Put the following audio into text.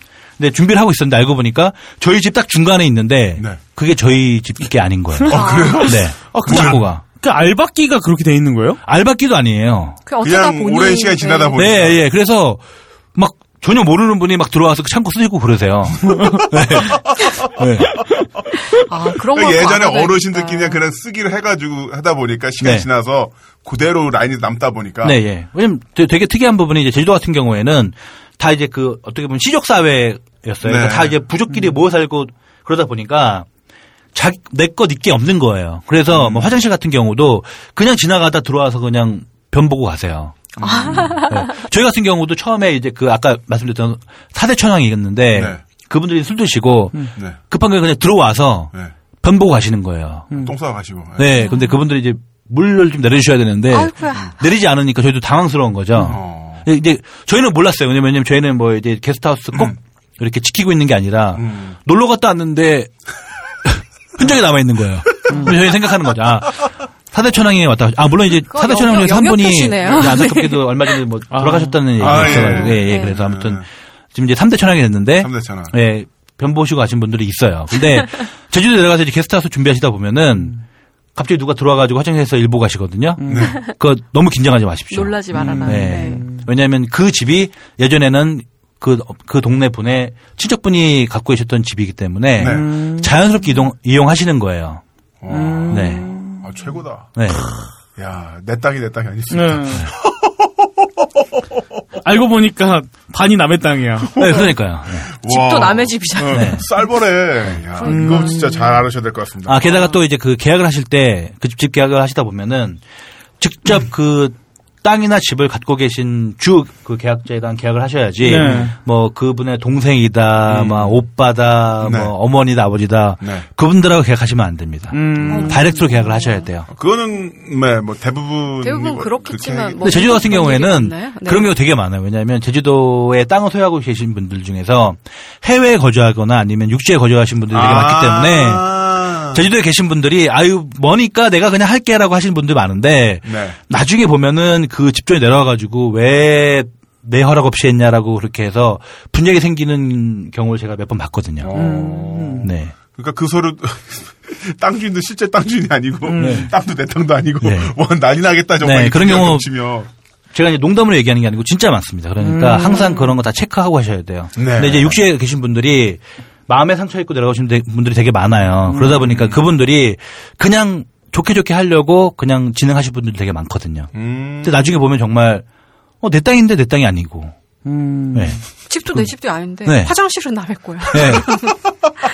근데 준비를 하고 있었는데 알고 보니까 저희 집 딱 중간에 있는데 네. 그게 저희 집 게 아닌 거예요. 그래요? 네. 그 창고가 그 알바끼가 그렇게 돼 있는 거예요? 알바끼도 아니에요. 그냥 어쩌다 아, 그냥 보니 오랜 시간 이 네. 지나다 보니까 네, 예. 그래서 막 전혀 모르는 분이 막 들어와서 그 창고 쓰고 그러세요. 네. 네. 아, 그런 거 그러니까 예전에 어르신들끼리 그냥 그런 쓰기를 해가지고 하다 보니까 시간 이 네. 지나서 그대로 라인이 남다 보니까 네, 예. 왜냐면 되- 되게 특이한 부분이 이제 제주도 같은 경우에는 다 이제 그 어떻게 보면 시족 사회였어요. 그러니까 네. 다 이제 부족끼리 모여 살고 그러다 보니까 자기 내것 있게 없는 거예요. 음. 그래서 뭐 화장실 같은 경우도 그냥 지나가다 들어와서 그냥 변 보고 가세요. 음. 네. 저희 같은 경우도 처음에 이제 그 아까 말씀드렸던 사대 천왕이 있는데 네. 그분들이 술 드시고 네. 급한 게 그냥 들어와서 네. 변 보고 가시는 거예요. 똥 싸고 가시고 네. 네, 근데 그분들이 이제 물을 좀 내려주셔야 되는데 아이고야. 내리지 않으니까 저희도 당황스러운 거죠. 예, 어. 이제 저희는 몰랐어요. 왜냐면 왜냐면 저희는 뭐 이제 게스트하우스 꼭 이렇게 지키고 있는 게 아니라 음. 놀러 갔다 왔는데 흔적이 남아 있는 거예요. 저희 생각하는 거죠. 아, 사대천왕이 왔다. 아 물론 이제 그거 사대천왕 중에서 한 영역 분이 표시네요. 이제 안타깝게도 얼마 전에 뭐 돌아가셨다는 얘기가 아, 있어가지고 예. 예, 예. 네. 그래서 아무튼 지금 이제 3대 천왕이 됐는데 3대 천왕. 예, 변보시고 가신 분들이 있어요. 근데 제주도 내려가서 이제 게스트하우스 준비하시다 보면은 갑자기 누가 들어와가지고 화장실에서 일보 가시거든요. 음. 네. 그거 너무 긴장하지 마십시오. 놀라지 말아라. 네. 네. 왜냐하면 그 집이 예전에는 그, 그 동네 분의 친척분이 갖고 계셨던 집이기 때문에 네. 자연스럽게 이동, 이용하시는 거예요. 어, 네. 아, 최고다. 네. 야, 내 땅이 내 땅이 아니지. 네. 알고 보니까 반이 남의 땅이야. 네, 그러니까요. 네. 집도 남의 집이잖아. 요 네. 쌀벌해. 야, 이거 진짜 잘 알으셔야 될 것 같습니다. 아, 게다가 또 이제 그 계약을 하실 때, 그 집집 계약을 하시다 보면은 직접 그 땅이나 집을 갖고 계신 주 그 계약자에 대한 계약을 하셔야지 네. 뭐 그분의 동생이다, 뭐 오빠다, 네. 뭐 어머니다, 아버지다 네. 그분들하고 계약하시면 안 됩니다. 음. 다이렉트로 계약을 하셔야 돼요. 그거는 네, 뭐 대부분 대부분 뭐 그렇겠지만 그렇게 뭐 근데 제주도 같은 그런 얘기가 경우에는 있나요? 네. 그런 경우 되게 많아요. 왜냐하면 제주도에 땅을 소유하고 계신 분들 중에서 해외에 거주하거나 아니면 육지에 거주하신 네, 분들이 되게 많기 때문에 아. 제주도에 계신 분들이 아유 머니까 내가 그냥 할게라고 하시는 분들 많은데 네. 나중에 보면은 그 집주인 내려와가지고 왜 내 허락 없이 했냐라고 그렇게 해서 분쟁이 생기는 경우를 제가 몇 번 봤거든요. 네. 그러니까 그 서류 땅 주인도 실제 땅 주인이 아니고 음. 땅도 내 땅도 아니고 네. 뭐 난리 나겠다 정말 네, 그런 경우- 치며 제가 이제 농담으로 얘기하는 게 아니고 진짜 많습니다. 그러니까 항상 그런 거 다 체크하고 하셔야 돼요. 네. 근데 이제 육지에 계신 분들이 마음에 상처 입고 내려가시는 데- 분들이 되게 많아요. 그러다 보니까 그분들이 그냥 좋게 좋게 하려고 그냥 진행하실 분들이 되게 많거든요. 음. 근데 나중에 보면 정말 어, 내 땅인데 내 땅이 아니고. 네. 집도 음. 내 집도 아닌데 네. 화장실은 남의 거야. 네.